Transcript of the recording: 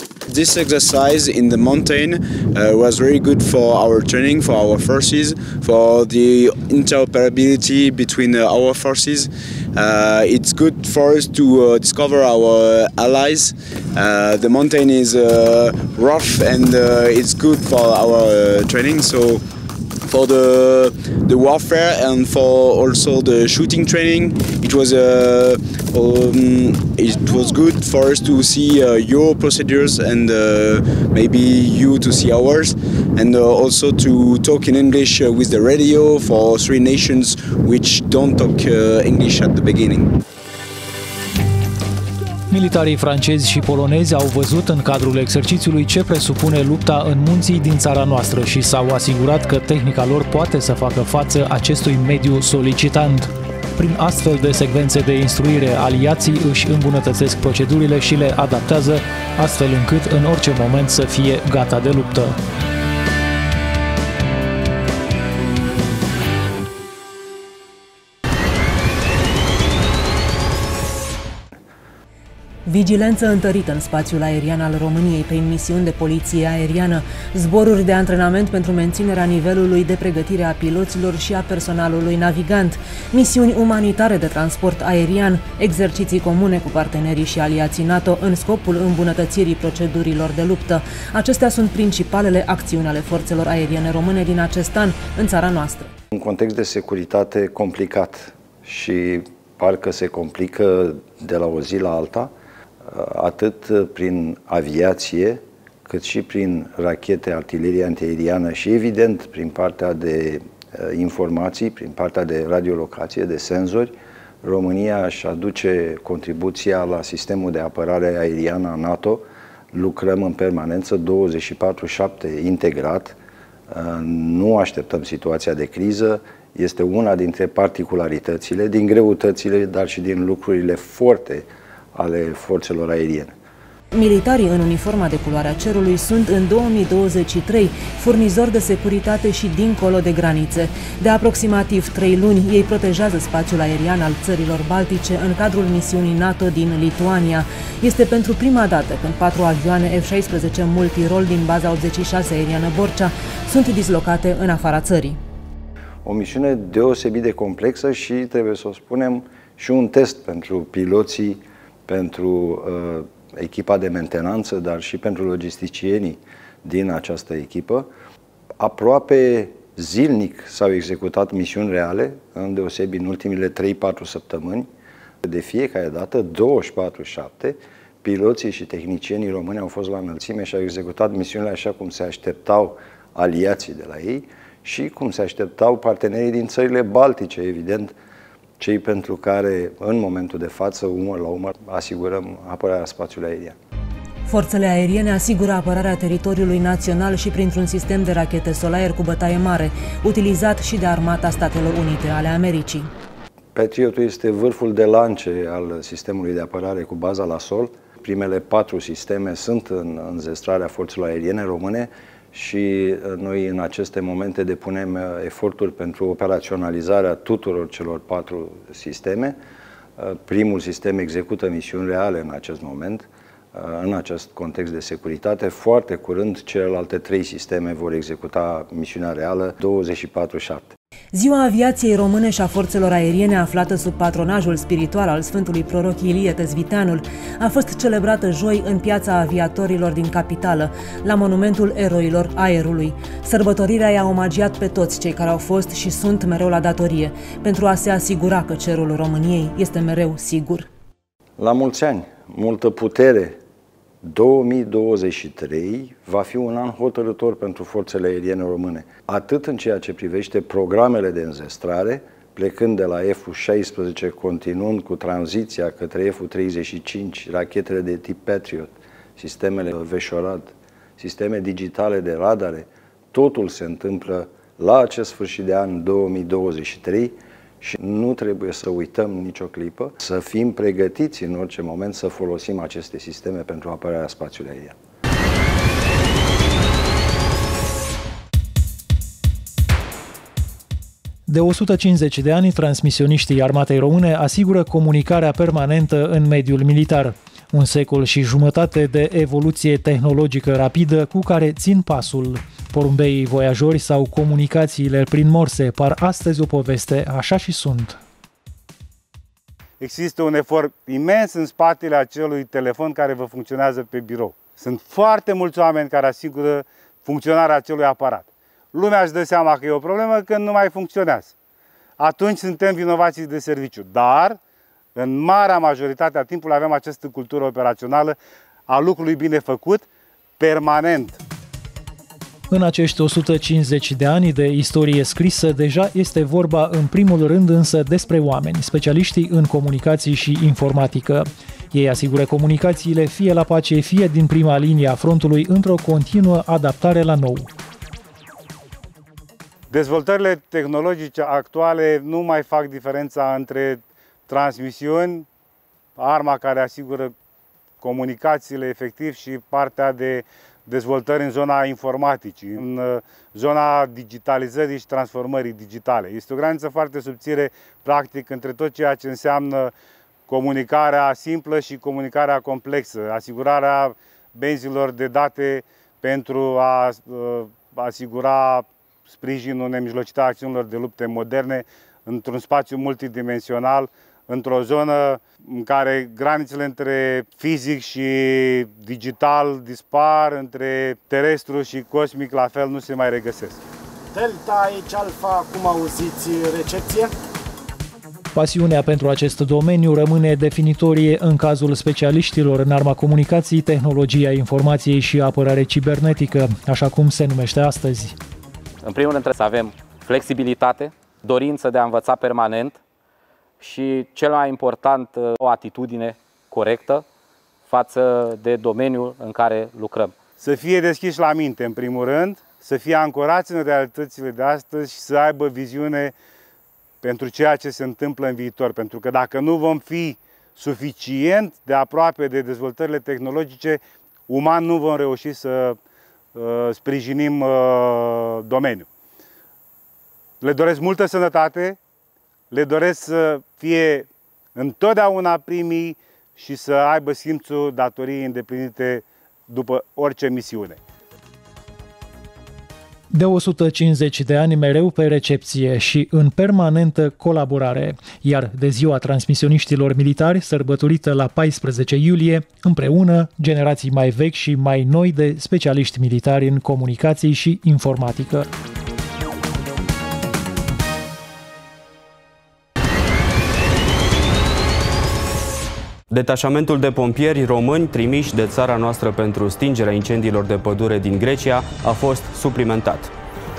This exercise in the mountain uh, was very good for our training, for our forces, for the interoperability between uh, our forces. Uh, it's good for us to uh, discover our allies. Uh, the mountain is uh, rough and it's good for our training, so for the the warfare and for also the shooting training. It was uh, um, it was good for us to see uh, your procedures and uh, maybe you to see ours, and uh, also to talk in English uh, with the radio for three nations which don't talk uh, English at the beginning. Militarii francezi și polonezi au văzut în cadrul exercițiului ce presupune lupta în munții din țara noastră și s-au asigurat că tehnica lor poate să facă față acestui mediu solicitant. Prin astfel de secvențe de instruire, aliații își îmbunătățesc procedurile și le adaptează, astfel încât în orice moment să fie gata de luptă. Vigilență întărită în spațiul aerian al României prin misiuni de poliție aeriană, zboruri de antrenament pentru menținerea nivelului de pregătire a piloților și a personalului navigant, misiuni umanitare de transport aerian, exerciții comune cu partenerii și aliații NATO în scopul îmbunătățirii procedurilor de luptă. Acestea sunt principalele acțiuni ale forțelor aeriene române din acest an în țara noastră. Un context de securitate complicat și parcă se complică de la o zi la alta, atât prin aviație, cât și prin rachete, artilerie antiaeriană și, evident, prin partea de uh, informații, prin partea de radiolocație, de senzori, România își aduce contribuția la sistemul de apărare aeriană a NATO. Lucrăm în permanență 24-7 integrat. Uh, nu așteptăm situația de criză. Este una dintre particularitățile, din greutățile, dar și din lucrurile foarte ale forțelor aeriene. Militarii în uniforma de culoarea cerului sunt în 2023 furnizori de securitate și dincolo de granițe. De aproximativ trei luni, ei protejează spațiul aerian al țărilor baltice în cadrul misiunii NATO din Lituania. Este pentru prima dată când patru avioane F-16 multirol din baza 86 aeriană Borcea sunt dislocate în afara țării. O misiune deosebit de complexă și, trebuie să o spunem, și un test pentru piloții pentru uh, echipa de mentenanță, dar și pentru logisticienii din această echipă. Aproape zilnic s-au executat misiuni reale, în deosebi în ultimile 3-4 săptămâni. De fiecare dată, 24-7, piloții și tehnicienii români au fost la înălțime și au executat misiunile așa cum se așteptau aliații de la ei și cum se așteptau partenerii din țările baltice, evident, cei pentru care, în momentul de față, umăr la umăr, asigurăm apărarea spațiului aerian. Forțele aeriene asigură apărarea teritoriului național și printr-un sistem de rachete Solair cu bătaie mare, utilizat și de Armata Statelor Unite ale Americii. Patriotul este vârful de lance al sistemului de apărare cu baza la sol. Primele patru sisteme sunt în înzestrarea forțelor aeriene române și uh, noi în aceste momente depunem uh, eforturi pentru operaționalizarea tuturor celor patru sisteme. Uh, primul sistem execută misiuni reale în acest moment, în acest context de securitate. Foarte curând, celelalte trei sisteme vor executa misiunea reală 24-7. Ziua aviației române și a forțelor aeriene aflată sub patronajul spiritual al Sfântului Proroc Ilie Tezviteanul a fost celebrată joi în piața aviatorilor din capitală, la monumentul eroilor aerului. Sărbătorirea i-a omagiat pe toți cei care au fost și sunt mereu la datorie, pentru a se asigura că cerul României este mereu sigur. La mulți ani, multă putere, 2023 va fi un an hotărător pentru forțele aeriene române, atât în ceea ce privește programele de înzestrare, plecând de la F-16, continuând cu tranziția către F-35, rachetele de tip Patriot, sistemele Veșorad, sisteme digitale de radare, totul se întâmplă la acest sfârșit de an 2023 și nu trebuie să uităm nicio clipă, să fim pregătiți în orice moment să folosim aceste sisteme pentru apărarea spațiului aerian. De 150 de ani, transmisioniștii armatei române asigură comunicarea permanentă în mediul militar. Un secol și jumătate de evoluție tehnologică rapidă cu care țin pasul. Porumbeii voiajori sau comunicațiile prin morse par astăzi o poveste, așa și sunt. Există un efort imens în spatele acelui telefon care vă funcționează pe birou. Sunt foarte mulți oameni care asigură funcționarea acelui aparat. Lumea își dă seama că e o problemă când nu mai funcționează. Atunci suntem vinovații de serviciu. Dar, în marea majoritate a timpului, avem această cultură operațională a lucrului bine făcut, permanent. În acești 150 de ani de istorie scrisă, deja este vorba în primul rând însă despre oameni, specialiștii în comunicații și informatică. Ei asigură comunicațiile fie la pace, fie din prima linie a frontului într-o continuă adaptare la nou. Dezvoltările tehnologice actuale nu mai fac diferența între transmisiuni, arma care asigură comunicațiile efectiv și partea de dezvoltări în zona informaticii, în uh, zona digitalizării și transformării digitale. Este o graniță foarte subțire, practic, între tot ceea ce înseamnă comunicarea simplă și comunicarea complexă, asigurarea benzilor de date pentru a uh, asigura sprijinul nemijlocit a acțiunilor de lupte moderne într-un spațiu multidimensional, într-o zonă în care granițele între fizic și digital dispar, între terestru și cosmic la fel nu se mai regăsesc. Delta, aici Alfa, cum auziți recepție? Pasiunea pentru acest domeniu rămâne definitorie în cazul specialiștilor în arma comunicației, tehnologia informației și apărare cibernetică, așa cum se numește astăzi. În primul rând trebuie să avem flexibilitate, dorință de a învăța permanent și cel mai important o atitudine corectă față de domeniul în care lucrăm. Să fie deschiși la minte, în primul rând, să fie ancorați în realitățile de astăzi și să aibă viziune pentru ceea ce se întâmplă în viitor. Pentru că dacă nu vom fi suficient de aproape de dezvoltările tehnologice, uman nu vom reuși să uh, sprijinim uh, domeniul. Le doresc multă sănătate, le doresc să fie întotdeauna primii și să aibă simțul datoriei îndeplinite după orice misiune. De 150 de ani mereu pe recepție și în permanentă colaborare, iar de ziua transmisioniștilor militari, sărbătorită la 14 iulie, împreună generații mai vechi și mai noi de specialiști militari în comunicații și informatică. Detașamentul de pompieri români trimiși de țara noastră pentru stingerea incendiilor de pădure din Grecia a fost suplimentat.